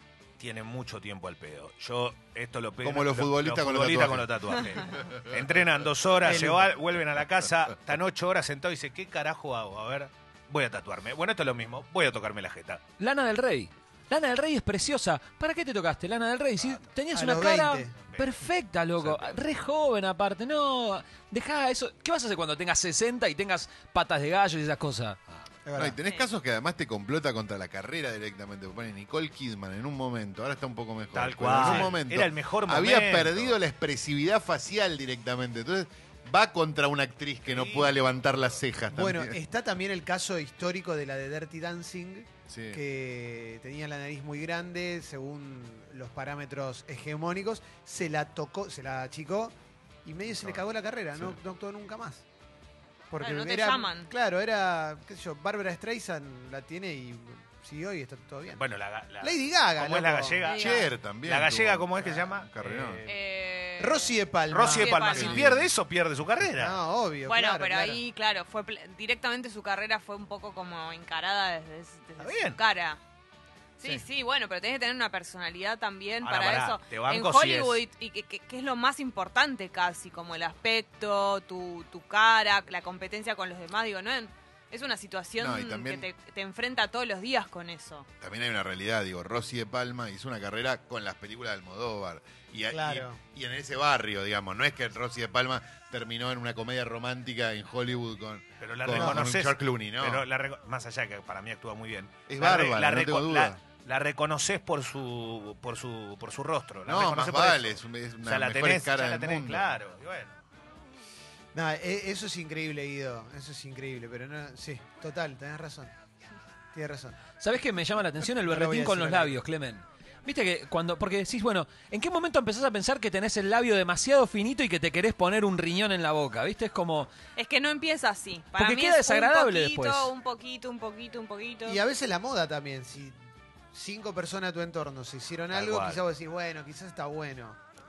Tiene mucho tiempo al pedo. Yo esto lo pego. Como los futbolistas con los futbolistas con los tatuajes. Entrenan dos horas, se va- vuelven a la casa, están ocho horas sentados y dicen, ¿qué carajo hago? A ver, voy a tatuarme. Bueno, esto es lo mismo, voy a tocarme la jeta. Lana del Rey. Lana del Rey es preciosa. ¿Para qué te tocaste, Lana del Rey? Si tenías Ah, A una los cara 20. perfecta, loco. Re joven aparte. No, dejá eso. ¿Qué vas a hacer cuando tengas 60 y tengas patas de gallo y esas cosas? Es No, verdad. y tenés casos que además te complota contra la carrera directamente. Pone Nicole Kidman en un momento, ahora está un poco mejor. Tal pero En cual. un momento, Era el mejor Había momento. perdido la expresividad facial directamente. Entonces va contra una actriz que no Sí. pueda levantar las cejas. bueno, también. está también el caso histórico de la de Dirty Dancing, Sí. que tenía la nariz muy grande, según los parámetros hegemónicos, se la tocó, se la achicó y medio se le cagó la carrera, no, no actuó nunca más. Porque Claro, no te era, llaman. Claro, era, qué sé yo, Bárbara Streisand la tiene y siguió y está todo bien. Bueno, la, la- Lady Gaga, ¿cómo es la loco. gallega? Sí. Cher también. La gallega, tuvo- ¿cómo es que se llama? Carrerón. Eh, Rosy de Palma. Rosy Rosy de de Palma. Palma. Si pierde eso, pierde su carrera. No, obvio. Bueno, claro, pero claro. ahí, claro, fue pl- directamente su carrera fue un poco como encarada desde, desde Está su bien. cara. Sí, Sí. sí, bueno, pero tenés que tener una personalidad también Ahora, para pará, eso. te banco en si es- Hollywood, y que, que- que es lo más importante casi, como el aspecto, tu, tu cara, la competencia con los demás, digo, no en- es una situación No, y también- que te, te enfrenta todos los días con eso. También hay una realidad, digo, Rosy de Palma hizo una carrera con las películas de Almodóvar. Y, a- Claro. y, y en ese barrio, digamos, no es que Rosy de Palma terminó en una comedia romántica en Hollywood con, Pero la con- con reconoces. George Clooney, ¿no? Pero la reco- más allá de que para mí actúa muy bien. Es La bárbara, no tengo reco- duda. la- la reconoces por su por su por su rostro. La no, más reconoces por eso. vale, es, un- es una ya la mejor tenés, cara ya la del tenés, mundo. claro. y bueno. No, e- eso es increíble, Guido. Eso es increíble, pero no. Sí, total, tenés razón. Tienes razón. ¿Sabés qué me llama la atención? El No lo voy berretín a con decir los al labios, Clemen. Viste que cuando. Porque decís, bueno, ¿en qué momento empezás a pensar que tenés el labio demasiado finito y que te querés poner un riñón en la boca? ¿Viste? Es como. Es que no empieza así. Para Porque mí queda es desagradable un poquito, después. un poquito, un poquito, un poquito. Y a veces la moda también. Si cinco personas de tu entorno se hicieron Tal algo, cual. quizás vos decís, bueno, quizás está bueno.